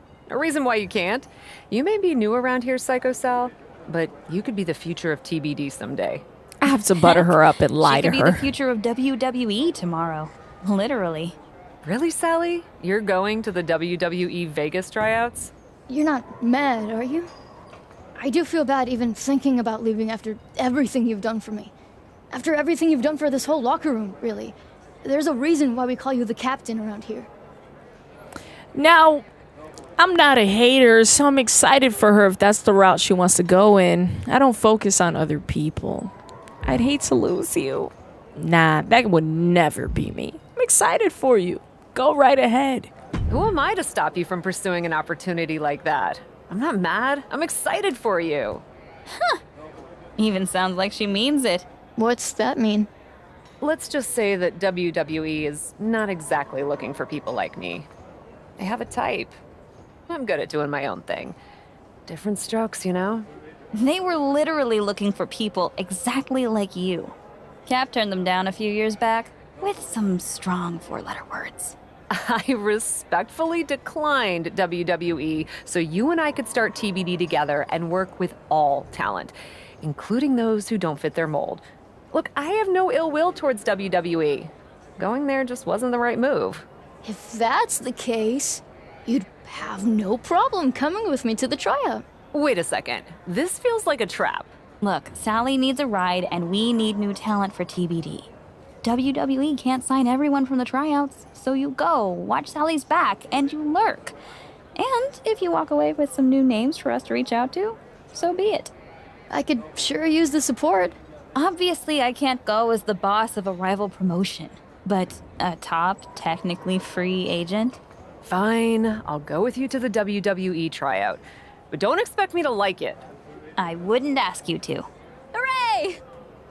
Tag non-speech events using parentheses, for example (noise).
A reason why you can't. You may be new around here, Psycho Sal, but you could be the future of TBD someday. I have to butter her up and lie to her. she could be the future of WWE tomorrow. Literally. Really, Sally? You're going to the WWE Vegas tryouts? You're not mad, are you? I do feel bad even thinking about leaving after everything you've done for me. After everything you've done for this whole locker room, really. There's a reason why we call you the captain around here. Now, I'm not a hater, so I'm excited for her if that's the route she wants to go in. I don't focus on other people. I'd hate to lose you. Nah, that would never be me. I'm excited for you. Go right ahead. Who am I to stop you from pursuing an opportunity like that? I'm not mad. I'm excited for you. Huh. Even sounds like she means it. What's that mean? Let's just say that WWE is not exactly looking for people like me. They have a type. I'm good at doing my own thing. Different strokes, you know? They were literally looking for people exactly like you. Cap turned them down a few years back with some strong four letter words. (laughs) I respectfully declined WWE so you and I could start TBD together and work with all talent, including those who don't fit their mold. Look, I have no ill will towards WWE. Going there just wasn't the right move. If that's the case, you'd have no problem coming with me to the tryout. Wait a second. This feels like a trap. Look, Sally needs a ride, and we need new talent for TBD. WWE can't sign everyone from the tryouts, so you go, watch Sally's back, and you lurk. And if you walk away with some new names for us to reach out to, so be it. I could sure use the support. Obviously, I can't go as the boss of a rival promotion, but a top, technically free agent? Fine, I'll go with you to the WWE tryout. But don't expect me to like it. I wouldn't ask you to. Hooray!